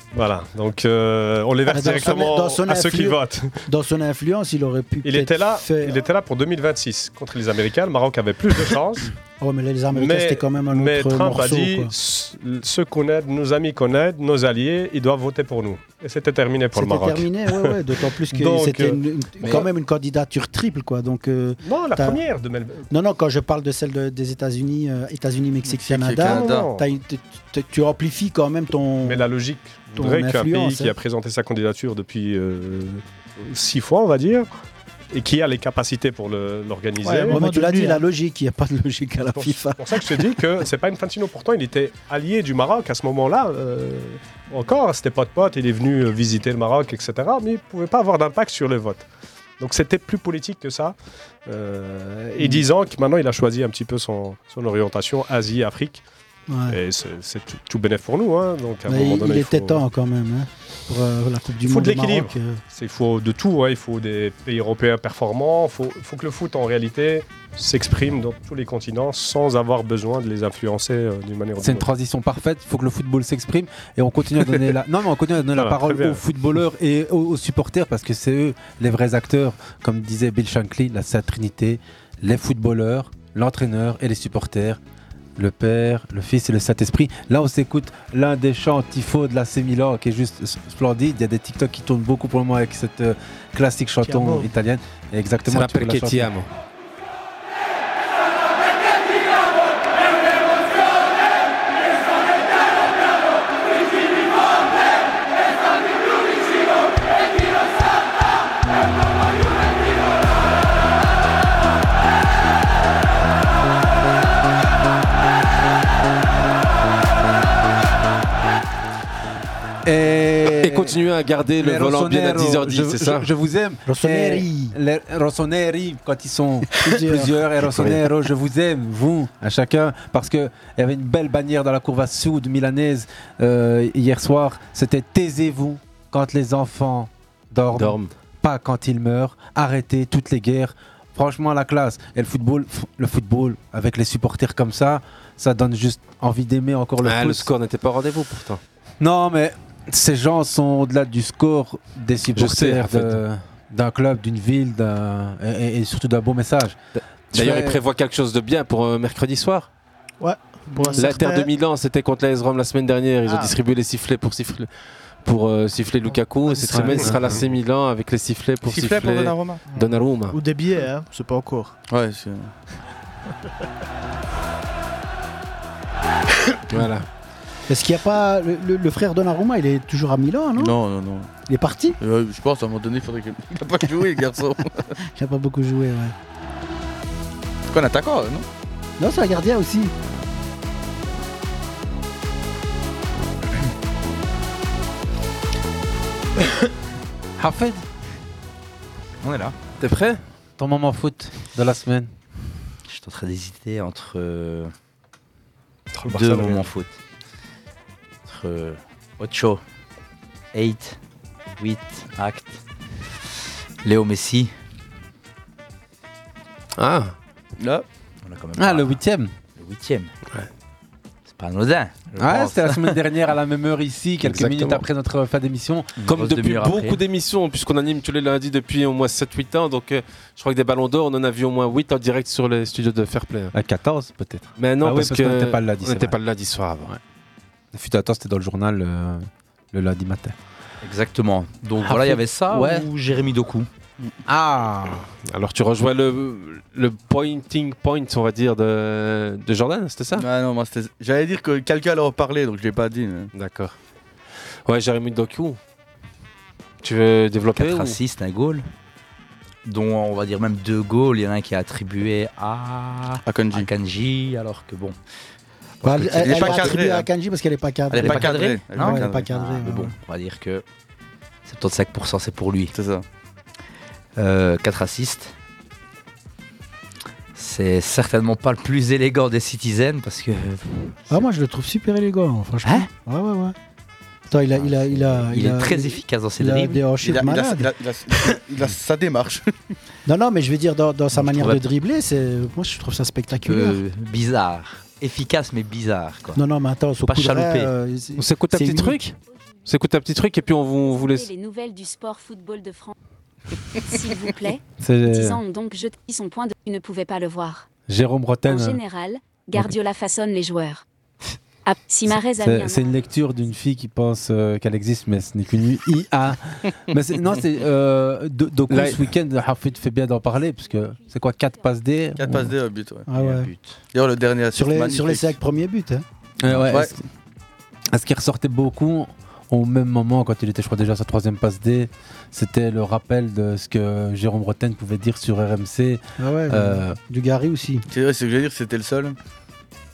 Voilà, donc euh, on les verse Ah, dans son- directement dans son à ceux qui influ- votent. Dans son influence, il aurait pu. Il peut-être était, là, faire- il était là pour 2026 contre les Américains. Le Maroc avait plus de chances. Ah Ouais, mais là, les Américains, mais- c'était quand même un mais autre Trump morceau, a dit quoi. ce- ceux qu'on aide, nos amis qu'on aide, nos alliés, ils doivent voter pour nous. Et c'était terminé pour le C'était Maroc. terminé, ouais, ouais, d'autant plus que Donc, c'était euh, une- une- mais- quand même une candidature triple, quoi. Donc, euh, Non, la t'as- première de Melbourne. Non, non, quand je parle de celle de- des États-Unis, euh, États-Unis, Mexique, Canada, Canada. t'as une- t- t- tu amplifies quand même ton. Mais la logique ton voudrait qu'un pays influence, qui hein. a présenté sa candidature depuis euh, six fois, on va dire, et qui a les capacités pour le- l'organiser. Ouais, mais tu l'as dit, la logique, il n'y a pas de logique à la FIFA. C'est pour ça que je te dis que c'est pas Infantino. Pourtant, il était allié du Maroc à ce moment-là. euh, encore, c'était pas de pote. Il est venu euh, visiter le Maroc, etc. Mais il pouvait pas avoir d'impact sur le vote. Donc c'était plus politique que ça. Euh, et Mm. disant que maintenant, il a choisi un petit peu son, son orientation Asie-Afrique. Ouais. Et c'est c'est tout, tout bénef pour nous. hein. Donc à un Mais moment il, donné, il était faut- temps quand même hein, pour euh, la Coupe du il faut Monde. de au l'équilibre. Maroc, euh. C'est- Il faut de tout. hein. Il faut des pays européens performants. Il faut, faut que le foot, en réalité, s'exprime dans tous les continents sans avoir besoin de les influencer euh, d'une manière ou C'est d'une une autre. transition parfaite. Il faut que le football s'exprime et on continue à donner la. Non, mais on continue à donner Ça va, la parole très bien. aux footballeurs et aux, aux supporters parce que c'est eux les vrais acteurs, comme disait Bill Shankly, la Sainte Trinité, les footballeurs, l'entraîneur et les supporters. Le Père, le Fils et le Saint-Esprit. Là, on s'écoute l'un des chants tifo de la Milan qui est juste s- splendide. Il y a des TikTok qui tournent beaucoup pour le moment avec cette euh, classique chanson Chiamo. italienne. Et exactement, C'est la tu peux perché chanter. ti amo. Et, Et continuer à garder le Les volant bien à Rossonero, 10h10, je- c'est ça je, je vous aime. Rossoneri. Et Les Rossoneri, quand ils sont Plusieurs. plusieurs, et Oui. Rossonero, je vous aime, vous, à chacun, parce qu'il y avait une belle bannière dans la courbe à sud milanaise euh, hier soir. C'était Taisez-vous quand les enfants dorment, pas quand ils meurent. Arrêtez toutes les guerres. Franchement, la classe. Et le football, f- le football avec les supporters comme ça, ça donne juste envie d'aimer encore le Ah, foot. le score n'était pas au rendez-vous pourtant. Non, mais ces gens sont au-delà du score des supporters sais, en fait. de- d'un club, d'une ville, d'un- et, et- et surtout d'un beau message. D'ailleurs, Je il fais- prévoit quelque chose de bien pour euh, mercredi soir. Ouais. pour un La certain- Terre de Milan, c'était contre la Rome la semaine dernière. Ils Ah. ont distribué les sifflets pour siffler, pour, euh, siffler Lukaku. Et cette sera- semaine, ce sera l'AC Milan avec les sifflets pour Sifflets siffler pour Donnarumma. Donnarumma. Ou des billets, hein, c'est pas encore. Ouais, c'est. Voilà. Est-ce qu'il n'y a pas. Le, le- le frère Donnarumma, il est toujours à Milan, non Non, non, non. Il est parti Euh, je pense à un moment donné, il faudrait qu'il Il a pas joué, le garçon. Il n'a pas beaucoup joué, ouais. C'est quoi un attaquant, non Non, c'est un gardien aussi. Hafed, On est là. t'es prêt Ton moment foot de la semaine. Je suis en train d'hésiter entre euh, le Barça, deux le moments Real. foot. Entre euh, Ocho, 8, 8, Act, Léo Messi. Ah Là On a quand même Ah, pas- le huitième. le huitième. C'est pas anodin. je Ouais, pense. c'était la semaine dernière à la même heure ici, quelques Exactement. minutes après notre fin d'émission. Comme depuis beaucoup d'émissions. d'émissions, puisqu'on anime tous les lundis depuis au moins 7-8 ans, donc euh, je crois que des ballons d'or, on en a vu au moins 8 en direct sur les studios de Fair Play. À 14 peut-être. Mais non, Ah oui, parce, que qu'on n'était pas le lundi. on c'est n'était vrai. pas le lundi soir avant. Le fut un temps, c'était dans le journal euh, le lundi matin. Exactement. Donc voilà, il y avait ça Ah, Ouais. ou Jérémy Doku. Ah Alors tu rejoins le, le pointing point, on va dire, de, de Jordan, c'était ça Ah non, moi c'était. J'allais dire que quelqu'un allait en parler, donc je l'ai pas dit. D'accord. Ouais, Jérémy Doku. Tu veux développer 4 ou- assists, un goal. Dont on va dire même deux goals. Il y en a un qui est attribué à. À Kanji. alors que bon. Bah, Parce elle que elle tu- est attribuée à Kanji parce qu'elle n'est pas cadrée. hein. Elle n'est pas cadrée. Non, elle n'est pas cadrée. Ah, mais ouais. bon, on va dire que 75% c'est pour lui. C'est ça. 4 assists. C'est certainement pas le plus élégant des citizens parce que Ah, moi, je le trouve super élégant, franchement. hein, ouais, ouais, ouais. Attends, il a, il a, il a, Hein Ah, Il a- est très efficace dans ses il a dribbles. des hanchées de malade. sa démarche. Non, non, mais je veux dire, dans, dans sa manière de trouvais- dribbler, c'est, moi je trouve ça spectaculaire. Euh, bizarre. Efficace mais bizarre. Quoi. Non, non, Ah, mais attends, son Pas coup de chaloupé. raie, euh, c'est- On s'écoute un c'est petit unique. truc On s'écoute un petit truc et puis on vous, on vous laisse. Les nouvelles du sport football de France. S'il vous plaît, C'est- disant ont donc jeté son point de Il ne pouvait pas le voir. Jérôme En Rotten. général, Guardiola façonne les joueurs. Ah, si Mahrez a mis un C'est c'est une lecture d'une fille qui pense euh, qu'elle existe, mais ce n'est qu'une IA. mais c'est- non, c'est. Euh, do- donc, Là- ce week-end, Hafid fait bien d'en parler, parce que c'est quoi 4 passes D 4 passes D, un but. Ouais. Ah ouais. Et un but. D'ailleurs, le dernier Sur les, sur les 5 premiers buts. hein. Euh, Ouais. Ah Est-ce est-ce qu'il ressortait beaucoup au même moment, quand il était, je crois, déjà à sa troisième passe D, c'était le rappel de ce que Jérôme Rotten pouvait dire sur RMC. Ah ouais, Euh, Du Gary aussi. C'est vrai, c'est ce que je dire, c'était le seul. Oh,